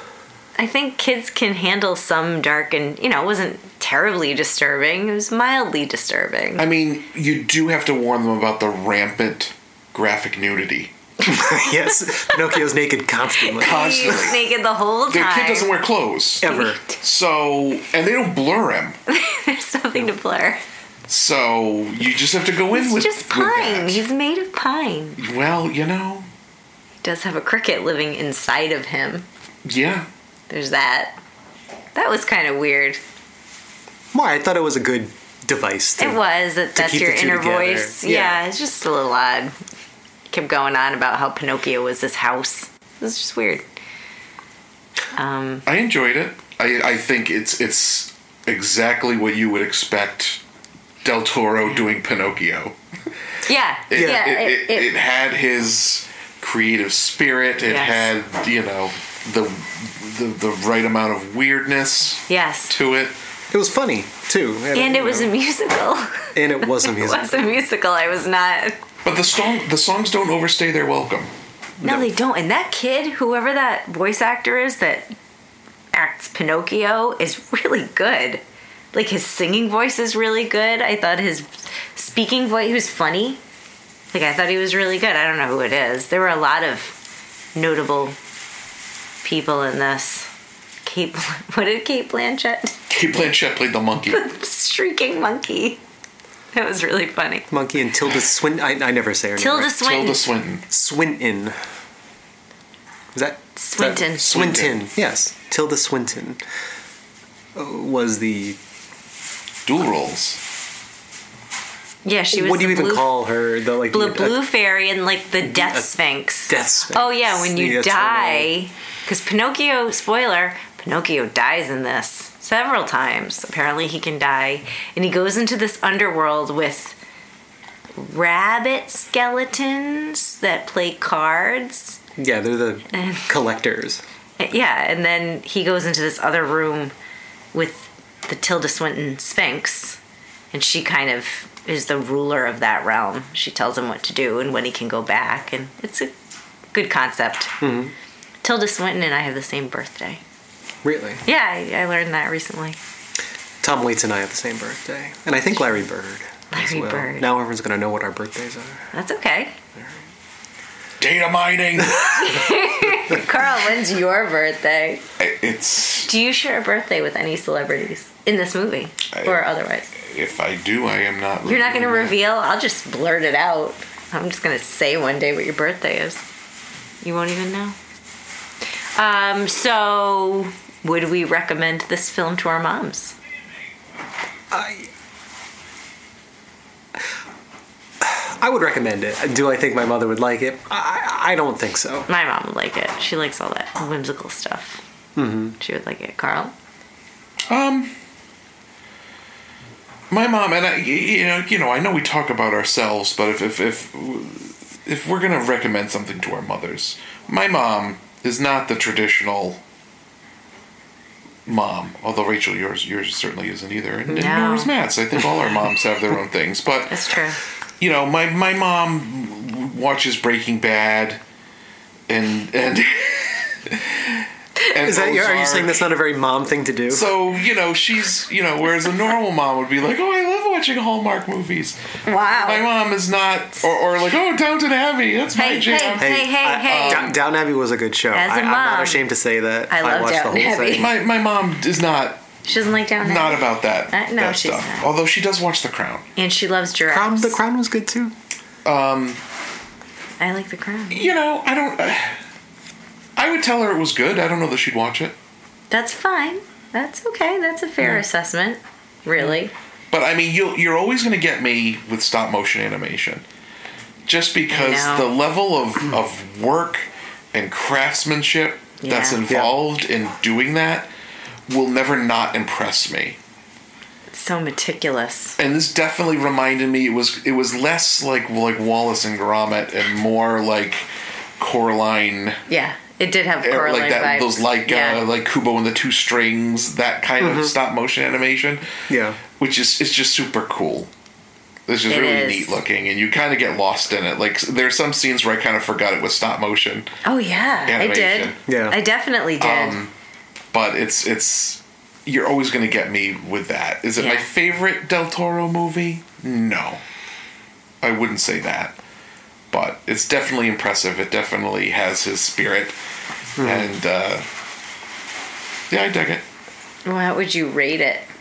I think kids can handle some dark and, you know, it wasn't terribly disturbing. It was mildly disturbing. I mean, you do have to warn them about the rampant graphic nudity. yes, Pinocchio's naked constantly. He was Constantly. naked the whole Their time. kid doesn't wear clothes. Ever. So, and they don't blur him. There's something to blur. So, you just have to go in He's with just pine. with that. He's made of pine. He Well, you know, does have a cricket living inside of him. yeah. There's that. That was kind of weird. Why? I thought it was a good device. To, It was that that's keep your the two inner together. voice. Yeah. Yeah. it's just a little odd. Kept going on about how Pinocchio was this house. It was just weird. Um, I enjoyed it. I, I think it's it's exactly what you would expect Del Toro doing Pinocchio. yeah, It, yeah, it, it, it, it had his creative spirit. It Yes. had you know the, the the right amount of weirdness yes, to it. It was funny too, and it you was know, a musical. and it was a it music. was a musical. I was not. But the song the songs don't overstay their welcome. No, they don't. And that kid, whoever that voice actor is that acts Pinocchio, is really good. Like his singing voice is really good. I thought his speaking voice, he was funny. Like I thought he was really good. I don't know who it is. There were a lot of notable people in this. Kate, Bl- what did Kate Blanchett? Kate Blanchett played the monkey. Shrieking monkey. That was really funny. Monkey and Tilda Swin. I, I never say her name. Tilda right. Swinton. Tilda Swinton. Swinton. Is that is that- Swinton. Swinton. Yes, Tilda Swinton uh, was the. Dual roles. Yeah, she was. what do you the even blue- call her? The like Blue, the- uh, blue fairy and like the death a sphinx. Death Sphinx. Oh yeah, when The you eternal- die, because Pinocchio. Spoiler: Pinocchio dies in this, several times. Apparently, he can die. And he goes into this underworld with rabbit skeletons that play cards. Yeah, they're the collectors. Yeah, and then he goes into this other room with the Tilda Swinton Sphinx, and she kind of is the ruler of that realm. She tells him what to do and when he can go back, and it's a good concept. Tilda Swinton and I have the same birthday. Really? Yeah, I, I learned that recently. Tom Waits and I have the same birthday. And I think Larry Bird. as Larry well. Bird. Now everyone's going to know what our birthdays are. That's okay. Data mining. Carl, when's your birthday? it's Do you share a birthday with any celebrities in this movie or otherwise? if I do, I am not. You're not going to revealing reveal? I'll just blurt it out. I'm just going to say one day what your birthday is. You won't even know. Um, so, would we recommend this film to our moms? I. I would recommend it. Do I think my mother would like it? I, I don't think so. My mom would like it. She likes all that whimsical stuff. Mm-hmm. She would like it. Carl? Um, my mom and I, y- you know, you know, I know we talk about ourselves, but if if if, if we're gonna recommend something to our mothers, my mom is not the traditional mom. Although Rachel, yours yours certainly isn't either, and, and No. nor is Matt's. I think all our moms have their own things, but That's true. you know, my my mom watches Breaking Bad, and and. and Is that your, are you Ozark. saying that's not a very mom thing to do? Oh, So, you know, she's, you know, whereas a normal mom would be like, oh, I love watching Hallmark movies. My Wow. mom is not, or, or like, oh, Downton Abbey, that's my Oh. Hey, jam. hey, hey, I- uh, hey. Down, Down Abbey was a good show. As a I, I'm mom, not ashamed to say that. I love watched Downton the whole Abbey. thing. My, my mom is not, She doesn't like down there. not about that, Uh, no, that she's stuff. not. Although she does watch The Crown. and she loves giraffes. Crown, the Crown was good too. Um, I like the crown. You know, I don't, I would tell her it was good. I don't know that she'd watch it. That's fine. That's okay. That's a fair assessment. Really. But I mean, you you're always going to get me with stop motion animation, just because I know. the level of of work and craftsmanship that's Yeah. involved in doing that will never not impress me. It's so meticulous. And this definitely reminded me it was it was less like like Wallace and Gromit and more like Coraline, Yeah. It did have or Coraline like that vibes. those like yeah. Mm-hmm. uh, like Kubo and the Two Strings that kind of stop motion animation Yeah. which is it's just super cool. It's just It really is. neat looking, and you kind of get lost in it. Like there's some scenes where I kind of forgot it was stop motion, oh yeah, I did. Animation. Yeah. I definitely did. Um, but it's it's you're always going to get me with that. Is it my Yeah. favorite Del Toro movie? No, I wouldn't say that. But it's definitely impressive. It definitely has his spirit, and uh, yeah, I dug it. How would you rate it?